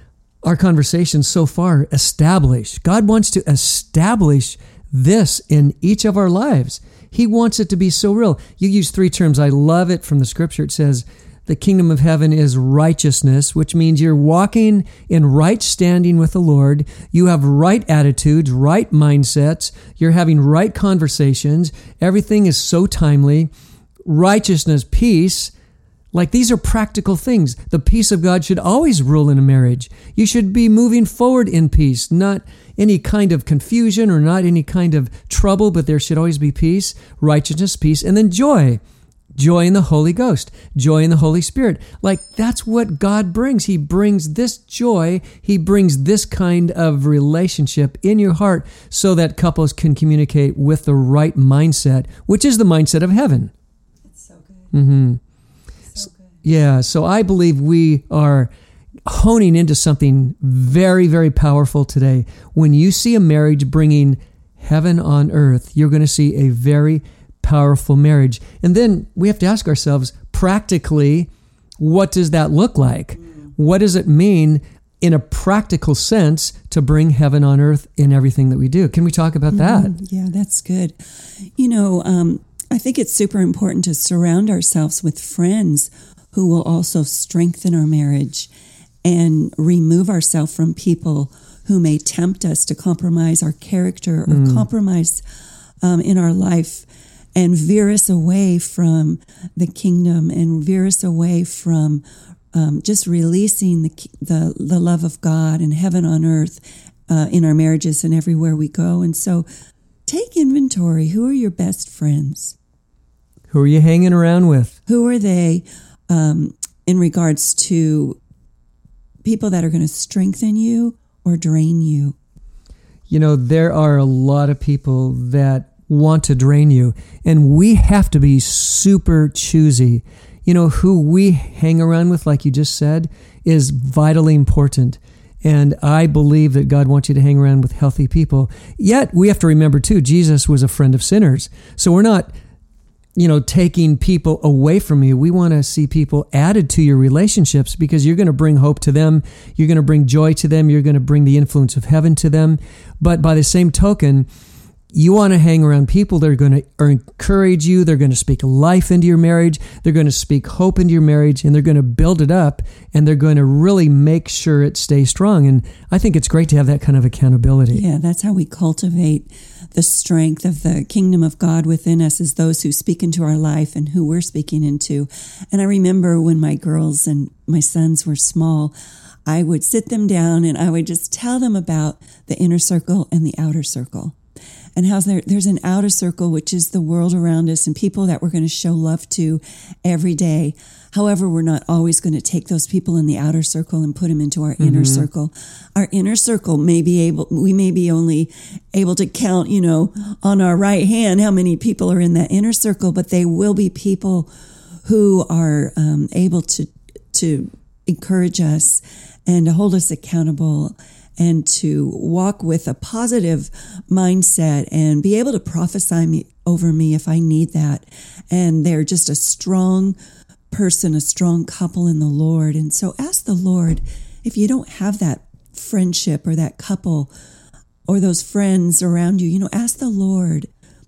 our conversation so far establish. God wants to establish this in each of our lives. He wants it to be so real. You use three terms. I love it from the scripture. It says, the kingdom of heaven is righteousness, which means you're walking in right standing with the Lord. You have right attitudes, right mindsets. You're having right conversations. Everything is so timely righteousness, peace. Like these are practical things. The peace of God should always rule in a marriage. You should be moving forward in peace, not any kind of confusion or not any kind of trouble, but there should always be peace, righteousness, peace, and then joy. Joy in the Holy Ghost, joy in the Holy Spirit. Like that's what God brings. He brings this joy, He brings this kind of relationship in your heart so that couples can communicate with the right mindset, which is the mindset of heaven. It's so good. Mm-hmm. Yeah, so I believe we are honing into something very, very powerful today. When you see a marriage bringing heaven on earth, you're going to see a very powerful marriage. And then we have to ask ourselves practically, what does that look like? What does it mean in a practical sense to bring heaven on earth in everything that we do? Can we talk about that? Mm, yeah, that's good. You know, um, I think it's super important to surround ourselves with friends who will also strengthen our marriage and remove ourselves from people who may tempt us to compromise our character or Mm. compromise um, in our life and veer us away from the kingdom and veer us away from um, just releasing the, the the love of God and heaven on earth uh, in our marriages and everywhere we go. And so, take inventory. Who are your best friends? Who are you hanging around with? Who are they um, in regards to people that are going to strengthen you or drain you? You know, there are a lot of people that want to drain you, and we have to be super choosy. You know, who we hang around with, like you just said, is vitally important. And I believe that God wants you to hang around with healthy people. Yet, we have to remember, too, Jesus was a friend of sinners. So we're not you know, taking people away from you. We want to see people added to your relationships because you're going to bring hope to them. You're going to bring joy to them. You're going to bring the influence of heaven to them. But by the same token, you want to hang around people that are going to encourage you. They're going to speak life into your marriage. They're going to speak hope into your marriage and they're going to build it up and they're going to really make sure it stays strong. And I think it's great to have that kind of accountability. Yeah, that's how we cultivate the strength of the kingdom of God within us as those who speak into our life and who we're speaking into. And I remember when my girls and my sons were small, I would sit them down and I would just tell them about the inner circle and the outer circle. And how there, there's an outer circle, which is the world around us and people that we're going to show love to every day. However, we're not always going to take those people in the outer circle and put them into our inner circle. Our inner circle may be able, we may be only able to count, you know, on our right hand how many people are in that inner circle, but they will be people who are um, able to to encourage us and to hold us accountable and to walk with a positive mindset and be able to prophesy me, over me if I need that. And they're just a strong person, a strong couple in the Lord. And so ask the Lord if you don't have that friendship or that couple or those friends around you, you know, ask the Lord,